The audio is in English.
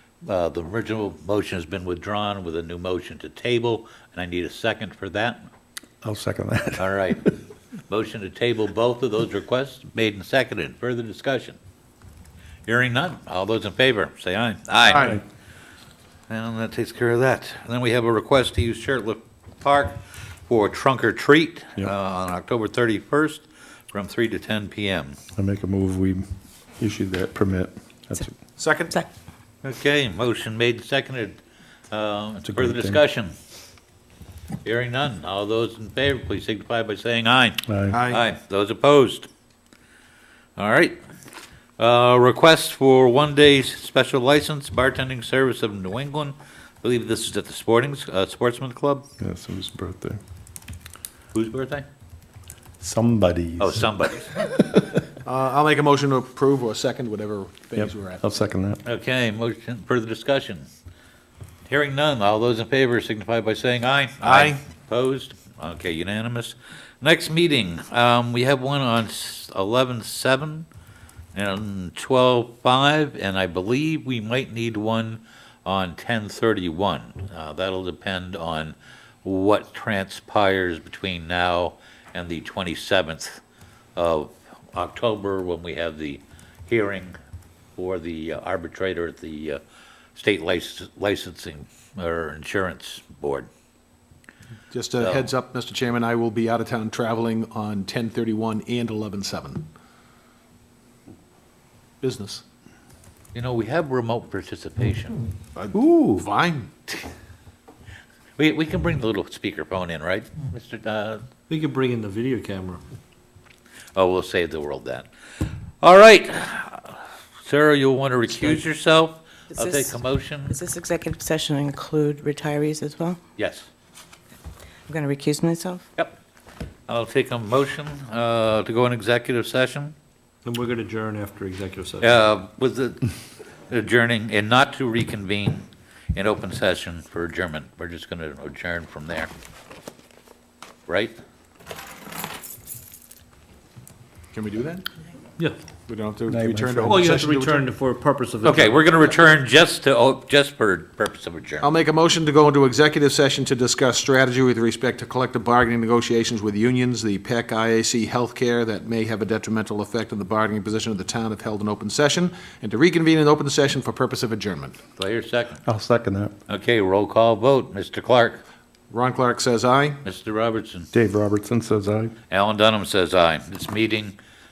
uh, the original motion has been withdrawn with a new motion to table, and I need a second for that. I'll second that. All right. Motion to table both of those requests, made and seconded. Further discussion? Hearing none. All those in favor, say aye. Aye. And that takes care of that. And then we have a request to use Shirtlift Park for trunk or treat uh, Yep. on October 31st from 3 to 10 PM. I make a move, we issue that permit. That's it. Second? Sec- Okay, motion made and seconded. a Uh, Further great thing. discussion? Hearing none. All those in favor, please signify by saying aye. Aye. Aye. Aye. Those opposed? All right. Uh, Request for one-day special license bartending service of New England. I believe this is at the Sporting, uh, Sportsman Club. Yes, it was birthday. Whose birthday? Somebody's. Oh, somebody's. Uh, I'll make a motion to approve or second, whatever Yep, phase we're at. I'll second that. Okay, motion, further discussion. Hearing none, all those in favor signify by saying aye. Aye. Opposed? Okay, unanimous. Next meeting, um, we have one on s- 11/7 and 12/5, and I believe we might need one on 10/31. Uh, that'll depend on what transpires between now and the 27th of October, when we have the hearing for the arbitrator at the uh, state lic- licensing or insurance board. Just a So- heads up, Mr. Chairman, I will be out of town traveling on 10:31 and 11:7. Business. You know, we have remote Mm-hmm. participation. Ooh. Fine. We, we can bring the little speakerphone in, right, Mm-hmm. Mr. Uh, We could bring in the video camera. Oh, we'll save the world that. All right. Sarah, you'll want to recuse yourself. Is I'll take this- a motion. Does this executive session include retirees as well? Yes. I'm going to recuse myself. Yep. I'll take a motion uh, to go in executive session And we're going to adjourn after executive session. uh, with the adjourning and not to reconvene in open session for adjournment. We're just going to adjourn from there. Right? Can we do that? Yeah. We don't have to Night, my return to friend. Well, open you have to session? return for a purpose of. Okay, we're going to return just to, o- just for purpose of adjournment. I'll make a motion to go into executive session to discuss strategy with respect to collective bargaining negotiations with unions, the E PEC, IAC, healthcare that may have a detrimental effect on the bargaining position of the town if held in open session, and to reconvene in open session for purpose of adjournment. Do I hear a second? I'll second that. Okay, roll call vote. Mr. Clark, Ron Clark says aye. Mr. Robertson. Dave Robertson says aye. Alan Dunham says aye. This meeting,